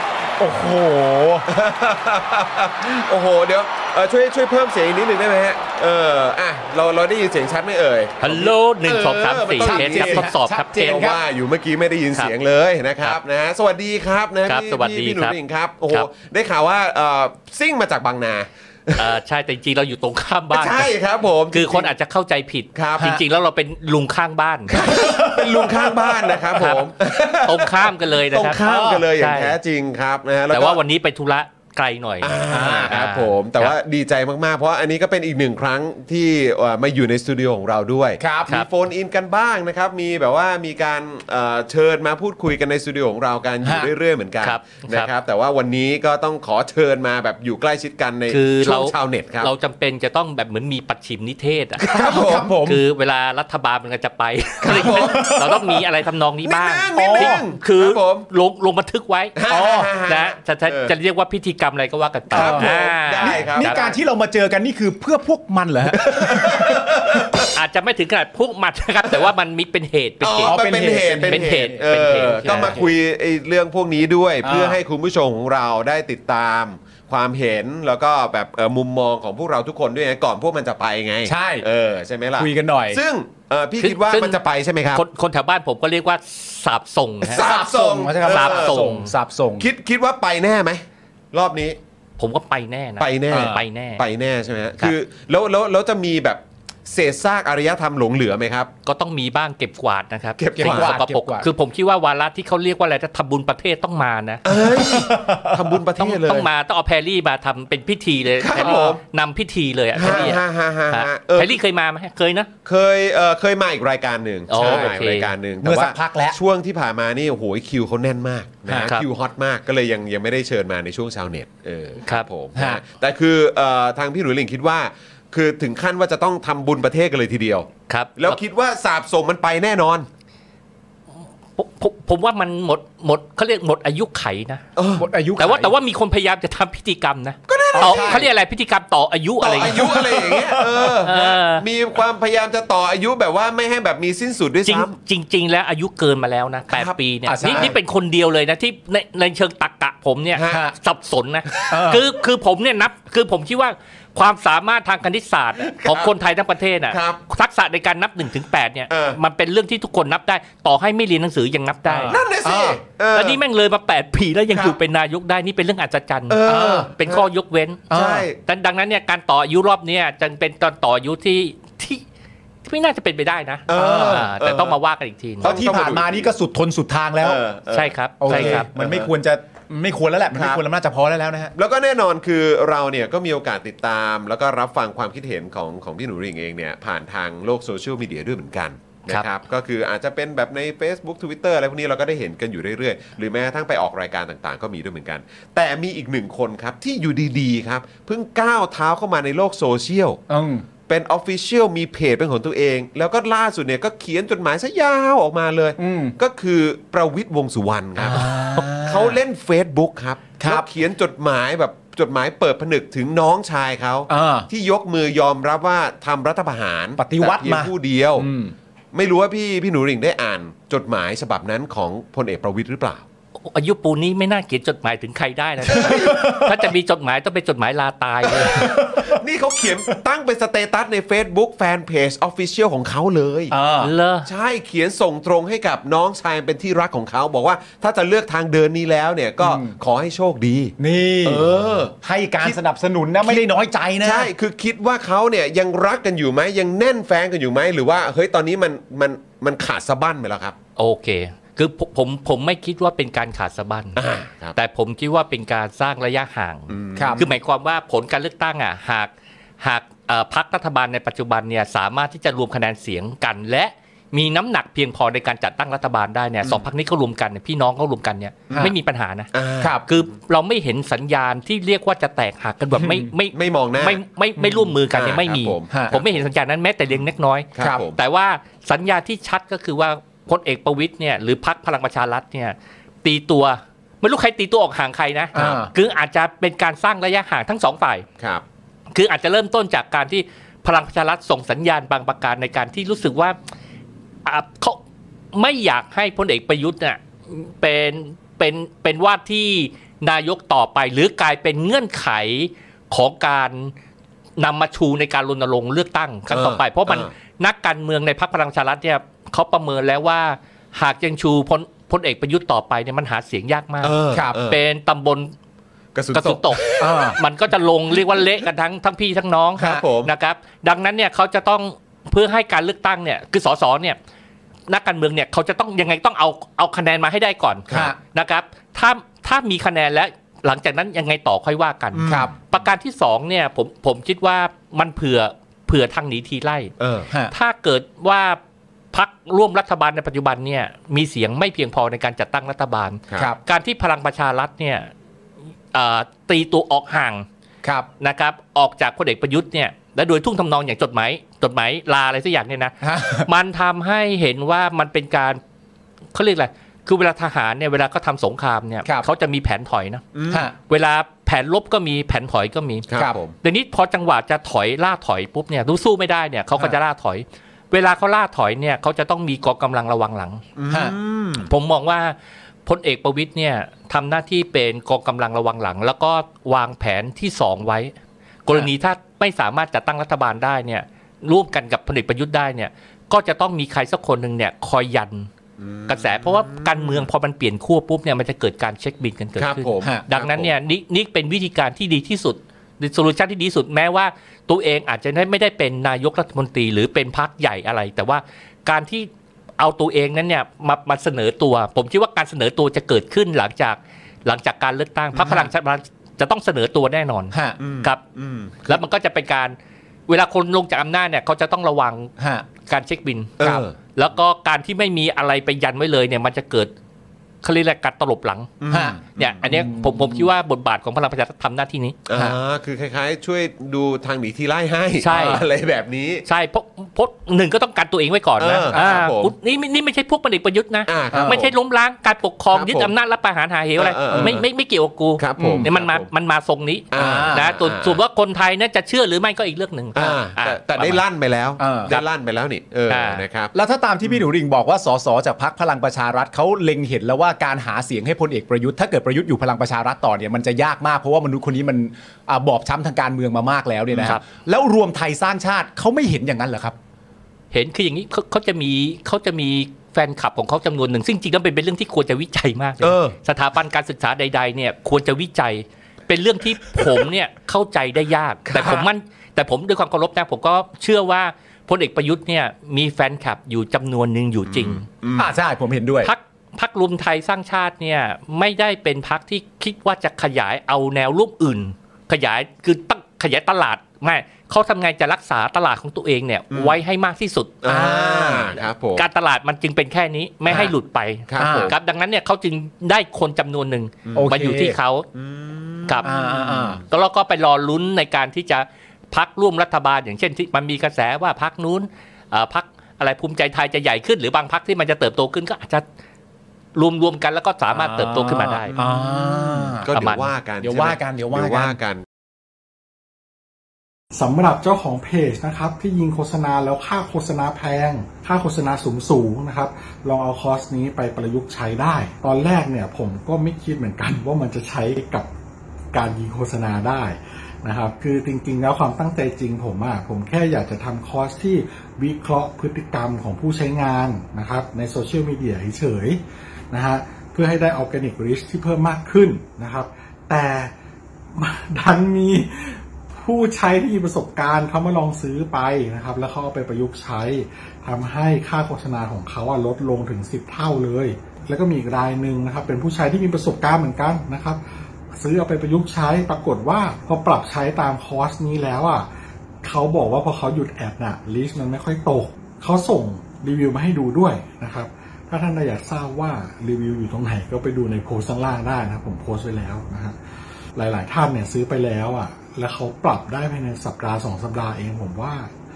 โอ้โห โอ้โห เดี๋ยวเอ่อช่วยช่วยเพิ่มเสียงอีกนิดหนึ่งได้ไหมฮะ เออ อ่ะ เราเราได้ยินเสียงชัดไหมเอ่ย ฮัลโหลหนึ่งสองสามสี่ เออมันต้อง เทสครับ ชัดเจนทดสอบครัชัดบเจ เท น ส ครับ ว่าอยู่เมื่อกี้ไม่ได้ยินเสียงเลยนะครับนะฮะสวัสดีครับนะครับ พี่ สวัสดี พี่พี่หนู ครับ หนิงครับ โอ้โห ครับ ได้ข่าวว่าเอ่อซิ่งมาจากบางนา เอ่อใช่แต่จริงๆเราอยู่ตรงข้ามบ้าน ใช่ครับผม คือคนอาจจะเข้าใจผิด ครับ จริงๆ แล้วเราเป็นลุงข้างบ้าน เป็นลุงข้างบ้านนะครับผม ตรงข้ามกันเลยนะ ตรง ครับ ข้ามกันเลยอย่าง ใช่ แท้จริงครับนะฮะล้ แต่ ก็ ว่าวันนี้ไปธุระไกลหน่อย อ่า อ่า ครับผมแต่ว่าดีใจมากๆ เพราะว่าอันนี้ก็เป็นอีกหนึ่งครั้งที่เอ่อมาอยู่ในสตูดิโอของเราด้วย ครับ มีโฟนอินกันบ้างนะครับ มีแบบว่ามีการเอ่อเชิญมาพูดคุยกันในสตูดิโอของเรากันอยู่ ฮะ เรื่อยๆเหมือนกัน ครับ นะครับ แต่ว่าวันนี้ก็ต้องขอเชิญมาแบบอยู่ใกล้ชิดกันใน คือ ช่ว เรา งชาวเน็ตครับ เราจำเป็นจะต้องแบบเหมือนมีปัดชิมนิเทศอ่ะ ครับผม ผม คือเวลารัฐบาลมันก็จะไปอะไรอย่างเงี้ยเราต้องมีอะไรทำนองนี้บ้าง นิดนึงนิดนึง คือ ครับผม ลงลงบันทึกไว้ อ๋อ นะจะจะ เออ จะเรียกว่าพิธีกรรมอะไรก็ว่ากันไป ครับผม อ่า ได้ครับ นี่การที่เรามาเจอกันนี่คือเพื่อพวกมันเหรอฮะ อาจจะไม่ถึงขนาดพวกหมัดนะครับ แต่ว่ามันมีเป็นเหตุเป็นเหตุ อ๋อเป็นเหตุ เป็นเหตุ เอ เป็นเหตุ อ ใช่ ก็มาคุยไอ้เรื่องพวกนี้ด้วย อ่า เพื่อให้คุณผู้ชมของเราได้ติดตามความเห็นแล้วก็แบบเอ่อมุมมองของพวกเราทุกคนด้วยไงก่อนพวกมันจะไปไง ใช่ เออใช่ไหมล่ะ คุยกันหน่อย ซึ่งเอ่อพี่คิดว่ามันจะไปใช่ไหมครับ คนคนแถวบ้านผมก็เรียกว่าสาบส่งนะฮะ สาบส่ง ใช่ครับ สาบส่ง สาบส่ง คิดคิดว่าไปแน่ไหมรอบนี้ ผมก็ไปแน่นะ ไปแน่ เออไปแน่ ไปแน่ใช่ไหมฮะ ครับ คือแล้วแล้วแล้วจะมีแบบเศษซากอารยธรรมหลงเหลือไหมครับ ก็ต้องมีบ้างเก็บกวาดนะครับ เก็บ สิ่ง กวาด สกปรก เก็บกวาด คือผมคิดว่าวาระที่เขาเรียกว่าอะไรจะทำบุญประเทศต้องมานะ เอ้ยทำบุญประเท ต้อง ศเลย ต้องมาต้องเอาแพรรี่มาทำเป็นพิธีเลย ครับ แพรรี่ ผม นำพิธีเลยอะแพร ฮ่า รี่อะ ฮ่าฮ่าฮ่า ฮะ ฮ่าเออ แพรรี่เคยมาไหมเคยนะ เคยเออเคยมาอีกรายการหนึ่ง อ๋อ ใช่ โอเค รายการหนึ่ง เมื่อสักพักแล้ว ช่วงที่ผ่านมานี่โอ้โหคิวเขาแน่นมากนะครับ คิวฮอตมากก็เลยยังยังไม่ได้เชิญมาในช่วงชาวเน็ตเออ ครับ ผม ฮะ นะแต่คือเอ่อทางพี่หลุยหลิงคิดว่า คือถึงขั้นว่าจะต้องทำบุญประเทศกันเลยทีเดียว ครับ แล้วคิดว่าสาบส่งมันไปแน่นอน ผมผมผมว่ามันหมดหมดเขาเรียกหมดอายุไขนะ หมดอายุ แต่ว่า ไข แต่ว่ามีคนพยายามจะทำพิธีกรรมนะ ก็นั่นแหละ ต่อ ใช่ เขาเรียกอะไรพิธีกรรมต่ออายุ ต่ อะ อ ไรอย่าอางเงี้ย ยุอะไรอย่างเงี้ย เออ เออ มีความพยายามจะต่ออายุแบบว่าไม่ให้แบบมีสิ้นสุดด้วย จริง ซ้ จริง ๆ แล้วอายุเกินมาแล้วนะแปด ครับ ปีเนี่ย อ่ะใช่ นี่นี่เป็นคนเดียวเลยนะที่ในในเชิงตรกกะผมเนี่ย ฮะ สับสนนะ เออ คือคือผมเนี่ยนับคือผมคิดว่าความสามารถทางคณิตศาสตร์อะของคนไทยทั้งประเทศอ่ะ ครับ ทักษะในการนับ1นถึงแเนี่ย เออ มันเป็นเรื่องที่ทุกคนนับได้ ต่อให้ไม่เรียนหนังสือยังนับได้ เออ ำนั่นน่ะสิ อ่า เออ แล้วนี่แม่งเลยมา 8 ปีแล้วยัง ครับ อยู่เป็นนายกได้นี่เป็นเรื่องอัศจรรย์ เออ เออเป็นข้อยกเว้น ใช่ ดังดังนั้นเนี่ยการต่ออายุรอบเนี่ยจึงเป็นตอนต่ออายุที่ที่ที่ไม่น่าจะเป็นไปได้นะ เออ เออแต่ต้องมาว่ากันอีกทีหนึง เพราะที่ผ่านมานี่ก็สุดทนสุดทางแล้ว เออเออ ใช่ครับ โอเค ใช่ครับ มันไม่ควรจะไม่ควรแล้วแหละ มัน ค ไม่ รับ ควรแล้วน่าจะพอแล้วแล้วนะฮะ แล้วก็แน่นอนคือเราเนี่ยก็มีโอกาสติดตาม แล้วก็รับฟังความคิดเห็นของของพี่หนูริ่งเองเนี่ยผ่านทางโลกโซเชียลมีเดียด้วยเหมือนกัน ครับ นะครับก็คืออาจจะเป็นแบบใน Facebook Twitter อะไรพวกนี้เราก็ได้เห็นกันอยู่เรื่อยๆ หรือแม้กระทั่งไปออกรายการต่างๆ ก็มีด้วยเหมือนกัน แต่มีอีกหนึ่งคนครับที่อยู่ดีๆครับเพิ่งก้าวเท้าเข้ามาในโลกโซเชียล อืม เป็น Official มีเพจเป็นของตัวเอง แล้วก็ล่าสุดเนี่ยก็เขียนจดหมายซะยาวออกมาเลย อืม ก็คือประวิทย์วงษ์สุวรรณครับ เขาเล่น Facebook ครับ ครับ แล้วเขียนจดหมายแบบจดหมายเปิดผนึกถึงน้องชายเขา อ่า ที่ยกมือยอมรับว่าทำรัฐประหาร ปฏิวัติ แเพียง มา ผู้เดียว อืม ไม่รู้ว่าพี่พี่หนูหริ่งได้อ่านจดหมายฉบับนั้นของพลเอกประวิทย์หรื อเปล่า อายุปูนนี้ไม่น่าเขียนจดหมายถึงใครได้นะ ถ้าจะมีจดหมายต้องเป็นจดหมายลาตายเลย นี่เขาเขียนตั้งเป็นสเตตัสใน Facebook Fanpage Official ของเขาเลย อ่า เลอ ใช่เขียนส่งตรงให้กับน้องชายเป็นที่รักของเขา บอกว่าถ้าจะเลือกทางเดินนี้แล้วเนี่ยก็ อืม ขอให้โชคดี นี่ เออ ให้การสนับสนุนนะ ไม่ได้น้อยใจนะ ใช่ คือคิดว่าเขาเนี่ยยังรักกันอยู่ไหมยังแน่นแฟนกันอยู่ไหมหรือว่าเฮ้ยตอนนี้มันมันมันขาดสะบั้นไปแล้วครับ โอเค คือผมผมผมไม่คิดว่าเป็นการขาดสะบั้น อ่าครับ แต่ผมคิดว่าเป็นการสร้างระยะห่าง อืม ครับ คือหมายความว่าผลการเลือกตั้งอ่ะหากหากเอ่อพรรครัฐบาลในปัจจุบันเนี่ยสามารถที่จะรวมคะแนนเสียงกัน และมีน้ำหนักเพียงพอในการจัดตั้งรัฐบาลได้เนี่ยสองพรรคนี้เขารวมกันเนี่ยพี่น้องเขารวมกันเนี่ย ฮะ ไม่มีปัญหานะ ครับ คือเราไม่เห็นสัญญาณที่เรียกว่าจะแตกหักกันแบบไม่ไม่ ไม่มองหน้า ไม่ไม่ไม่ร่วมมือกันเนี่ย อ่า ไม่มี ครับผมฮะ ผมไม่เห็นสัญญาณนั้นแม้แต่เล็กน้อย ครับผม แต่ว่าสัญญาณที่ชัดก็คือว่าพลเอกประวิตยเนี่ยหรือพักพลังประชารัฐเนี่ยตีตัวไม่รู้ใครตีตัวออกห่างใครนะ อ่า คืออาจจะเป็นการสร้างระยะห่างทั้งสองฝ่าย ครับ คืออาจจะเริ่มต้นจากการที่พลังประชารัฐส่งสัญญาณบางประการในการที่รู้สึกว่าอ่ะเขาไม่อยากให้พลเอกประยุทธ์เนี่ยเป็นเป็นเป็นว่าที่นายกต่อไป หรือกลายเป็นเงื่อนไขของการนำมาชูในการรณรงค์เลือกตั้งครั้งต่อไป เออ เพราะมัน เออ นักการเมืองในพรรคพลังประชารัฐเนี่ยเขาประเมินแล้วว่าหากยังชูพลพลเอกประยุทธ์ต่อไปเนี่ยมันหาเสียงยากมาก เออ ครับ ออ เป็นตำบล กระสุน กระ ต สุน ก ตก อ่า มันก็จะลงเรียกว่าเละกันทั้งทั้งพี่ทั้งน้อง ครับผม นะครับ ดังนั้นเนี่ยเขาจะต้องเพื่อให้การเลือกตั้งเนี่ยคือสสเนี่ยนักการเมืองเนี่ยเขาจะต้องยังไงต้องเอาเอาคะแนนมาให้ได้ก่อน ครับ นะครับถ้าถ้ามีคะแนนแล้วหลังจากนั้นยังไงต่อค่อยว่ากัน ครับ ประการที่สองเนี่ยผมผมคิดว่ามันเผื่อเผื่อทางหนีทีไล่ เออ ฮะ ถ้าเกิดว่าพักร่วมรัฐบาลในปัจจุบันเนี่ยมีเสียงไม่เพียงพอในการจัดตั้งรัฐบาล ครับ การที่พลังประชารัฐเนี่ยเอ่อตีตัวออกห่าง ครับ นะครับออกจากพลเอกประยุทธ์เนี่ยและโดยทุ่งทำนองอย่างจดหมายจดหมายลาอะไรสักอย่าง เนี่ยนะ ฮะ มันทำให้เห็นว่ามันเป็นการเขาเรียกอะไรคือเวลาทหารเนี่ยเวลาเขาทำสงครามเนี่ย ครับ เขาจะมีแผนถอยนะ ฮะ เวลาแผนลบก็มีแผนถอยก็มี ครับ ครับ ผม เดี๋ยวนี้พอจังหวะจะถอยล่าถอยปุ๊บเนี่ยรู้สู้ไม่ได้เนี่ยเขาก็จะล่าถอย เวลาเขาล่าถอยเนี่ยเขาจะต้องมีกองกำลังระวังหลัง ฮะ อืม ผมมองว่าพลเอกประวิตยเนี่ยทำหน้าที่เป็นกองกำลังระวังหลัง แล้วก็วางแผนที่สองไว้ กรณีถ้าไม่สามารถจัดตั้งรัฐบาลได้เนี่ยร่วมกันกับพลเอกประยุทธ์ได้เนี่ยก็จะต้องมีใครสักคนหนึ่งเนี่ยคอยยันกระแส เพราะว่าการเมืองพอมันเปลี่ยนขั้วปุ๊บเนี่ยมันจะเกิดการเช็คบินกันเกิด ครับ ขึ้น ผม ฮะ ดังนั้นเนี่ยนี่นี่เป็นวิธีการที่ดีที่สุดโซลูชันที่ดีที่สุดแม้ว่าตัวเองอาจจะไม่ได้เป็นนายกรัฐมนตรีหรือเป็นพรรคใหญ่อะไร แต่ว่าการที่เอาตัวเองนั้นเนี่ยมามาเสนอตัว ผมคิดว่าการเสนอตัวจะเกิดขึ้นหลังจากหลังจากการเลือกตั้งพรรคพลังประชารัฐจะต้องเสนอตัวแน่นอน ฮะ ครับ อืม แล้วมันก็จะเป็นการเวลาคนลงจากอำนาจเนี่ยเขาจะต้องระวัง ฮะ การเช็คบิน เออ ครับแล้วก็การที่ไม่มีอะไรไปยันไว้เลยเนี่ยมันจะเกิดเขาเรียกอะไรการตลบหลัง อืม ฮะ เนี่ยอันเนี้ยผมผมคิดว่าบทบาทของพลังประชารัฐทำหน้าที่นี้ อ่าคือคล้ายๆ ช่วยดูทางหนีที่ไล่ให้ ใช่ อะไรแบบนี้ ใช่เพราะเพราะหนึ่งก็ต้องการตัวเองไว้ก่อนนะ เออ อ่า ครับผม คุณนี่ไม่นี่ไม่ใช่พวกพลเอกประยุทธ์นะ อ่าครับ ไม่ใช่ล้มล้างการปกครอง ครับ ยึดอำนาจรับประหารหาเหวอะไร เออเออเออ ไม่ไม่ไม่เกี่ยวกับกู ครับผม เนี่ยมันมา ครับผม มันมาทรงนี้ อ่า นะส่วน อ่ ส่วนว่าคนไทยเนี่ยจะเชื่อหรือไม่ก็อีกเรื่องหนึ่ง อ่า อ่า แต่แต่ได้ลั่นไปแล้ว เออ ได้ลั่นไปแล้วนี่เออ อ่าน นะครับ แล้วถ้าตามที่พี่หนูริ่งบอกว่าสสจากพักพลังประชารัฐเขาเล็งเห็นแล้วว่าการหาเสียงให้พลเอกประยุทธ์ถ้าเกิดประยุทธ์อยู่พลังประชารัฐต่อเนี่ยมันจะยากมากเพราะว่ามนุษย์คนนี้มันอ่าบอบช้ำทางการเมืองมามากแล้วเนี่ยนะค ครั รับบ แล้วรวมไทยสร้างชาติเขาไม่เห็นอย่างนั้นเหรอครับ เห็นคืออย่างนี้เขาเขาจะมีเขาจะมีแฟนคลับของเขาจำนวนหนึ่ง ซึ่งจริงแล้วเป็นเป็นเรื่องที่ควรจะวิจัยมากเลย เออ สถาบันการศึกษาใด ๆ เนี่ยควรจะวิจัย เป็นเรื่องที่ ผมเนี่ย เข้าใจได้ยาก แต่ผมมั่นแต่ผมด้วยความเคารพนะผมก็เชื่อว่าพลเอกประยุทธ์เนี่ยมีแฟนคลับอยู่จำนวนหนึ่งอยู่จริง อ่าใช่ผมเห็นด้วย พักพักรวมไทยสร้างชาติเนี่ยไม่ได้เป็นพักที่คิดว่าจะขยายเอาแนวร่วมอื่น ขยายคือตั้งขยายตลาดไม่เขาทำไงจะรักษาตลาดของตัวเองเนี่ย อืม ไว้ให้มากที่สุด อ่าครับผม การตลาดมันจึงเป็นแค่นี้ไม่ให้หลุดไป ครับผม ครับดังนั้นเนี่ยเขาจึงได้คนจำนวนหนึ่ง โอเค มาอยู่ที่เขา อืม ครับ อ่าอ่าอ่า ก็แล้วก็ไปรอลุ้นในการที่จะพักร่วมรัฐบาล อย่างเช่นที่มันมีกระแสว่าพักนู้นเอ่อพักอะไรภูมิใจไทยจะใหญ่ขึ้น หรือบางพักที่มันจะเติบโตขึ้นก็อาจจะรวมรวมๆกันแล้วก็สามารถเติบโตขึ้นมาได้ อ่า ก็ ประ เดี๋ มา ยว ณ ว่ากัน เดี๋ยว ใช่ไหม ว่ากันเดี๋ยวว่ากัน เดี๋ยวว่ากัน สำหรับเจ้าของเพจนะครับที่ยิงโฆษณาแล้วค่าโฆษณาแพง ค่าโฆษณาสูงสูงๆนะครับ ลองเอาคอร์สนี้ไปประยุกต์ใช้ได้ ตอนแรกเนี่ยผมก็ไม่คิดเหมือนกัน ว่ามันจะใช้กับการยิงโฆษณาได้นะครับ คือจริงๆ แล้วความตั้งใจจริงผมอะผมแค่อยากจะทำคอร์สที่วิเคราะห์พฤติกรรมของผู้ใช้งานนะครับในโซเชียลมีเดียเฉยๆนะฮะเพื่อให้ได้ออร์แกนิกริชที่เพิ่มมากขึ้นนะครับ แต่ ดันมีผู้ใช้ที่มีประสบการณ์เขามาลองซื้อไปนะครับ แล้วเขาเอาไปประยุกต์ใช้ทำให้ค่าโฆษณาของเขาอะลดลงถึง 10 เท่าเลย แล้วก็มีอีกรายหนึ่งนะครับเป็นผู้ใช้ที่มีประสบการณ์เหมือนกันนะครับ ซื้อเอาไปประยุกต์ใช้ปรากฏว่าพอปรับใช้ตามคอร์สนี้แล้วอ่ะเขาบอกว่าพอเขาหยุดแอดน่ะลิสต์มันไม่ค่อยตกเขาส่งรีวิวมาให้ดูด้วยนะครับ ถ้าท่านอยากทราบว่ารีวิวอยู่ตรงไหนก็ไปดูในโพสต์ข้างล่างได้นะครับผมโพสต์ไว้แล้วนะฮะหลาย ๆ ท่านเนี่ยซื้อไปแล้วอ่ะ แล้วเขาปรับได้ภายในสัปดาห์สองสัปดาห์เองผมว่า